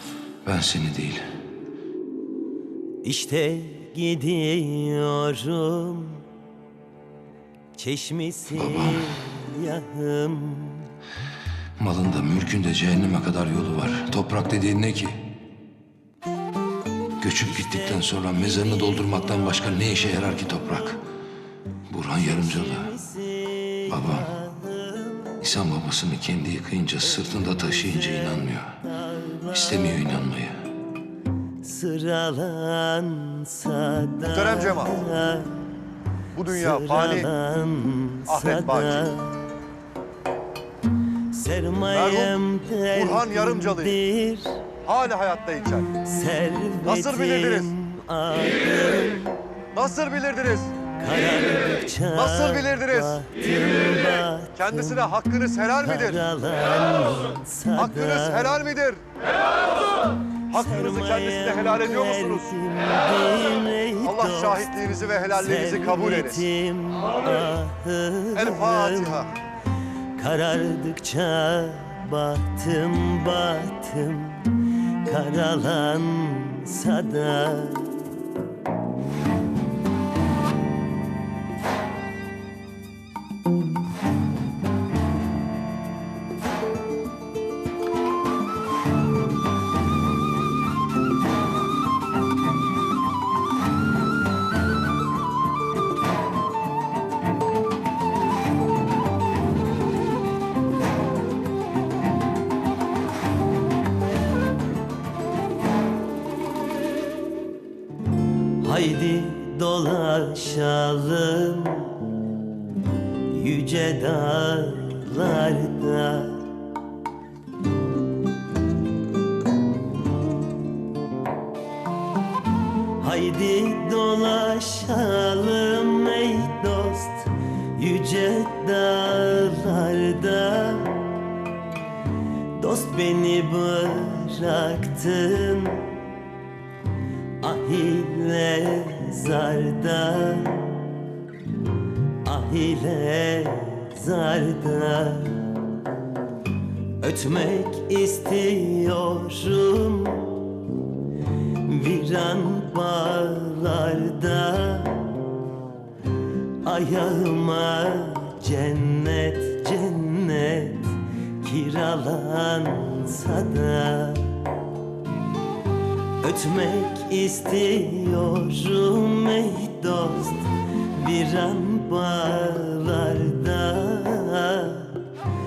Ben seni değil. İşte gidiyorum Çeşmesi yahım Malında mülkünde cehenneme kadar yolu var. Toprak dediğin ne ki? Göçüp gittikten sonra mezarını doldurmaktan başka ne işe yarar ki toprak? Burhan Yarımcalı. İnsan babasını kendi yıkayınca sırtında taşıyınca inanmıyor. İstemiyor inanmayı. Sıralansa da Muhterem Cemal. Bu dünya fani. Ahmet Baki. Sermayem Merhum Burhan Yarımcalı'yı. Hala hayatta içer. Nasıl bilirdiniz? Nasıl bilirdiniz? Nasıl bilirdiniz? Kendisine hakkınız helal midir? Hakkınız helal midir? Hakkınızı kendisine helal ediyor musunuz? Allah şahitliğinizi ve helalliğinizi kabul eylesin. El Fatiha. Karardıkça bahtım bahtım Karalansa da Haydi dolaşalım Yüce dağlarda. Haydi dolaşalım ey dost Yüce dağlarda. Dost beni bıraktın Ahile zarda Ahile zarda. Ötmek istiyorum Viran bağlarda. Ayağıma cennet cennet Kiralansa da Ötmek istiyorum ey dost Bir an bağlarda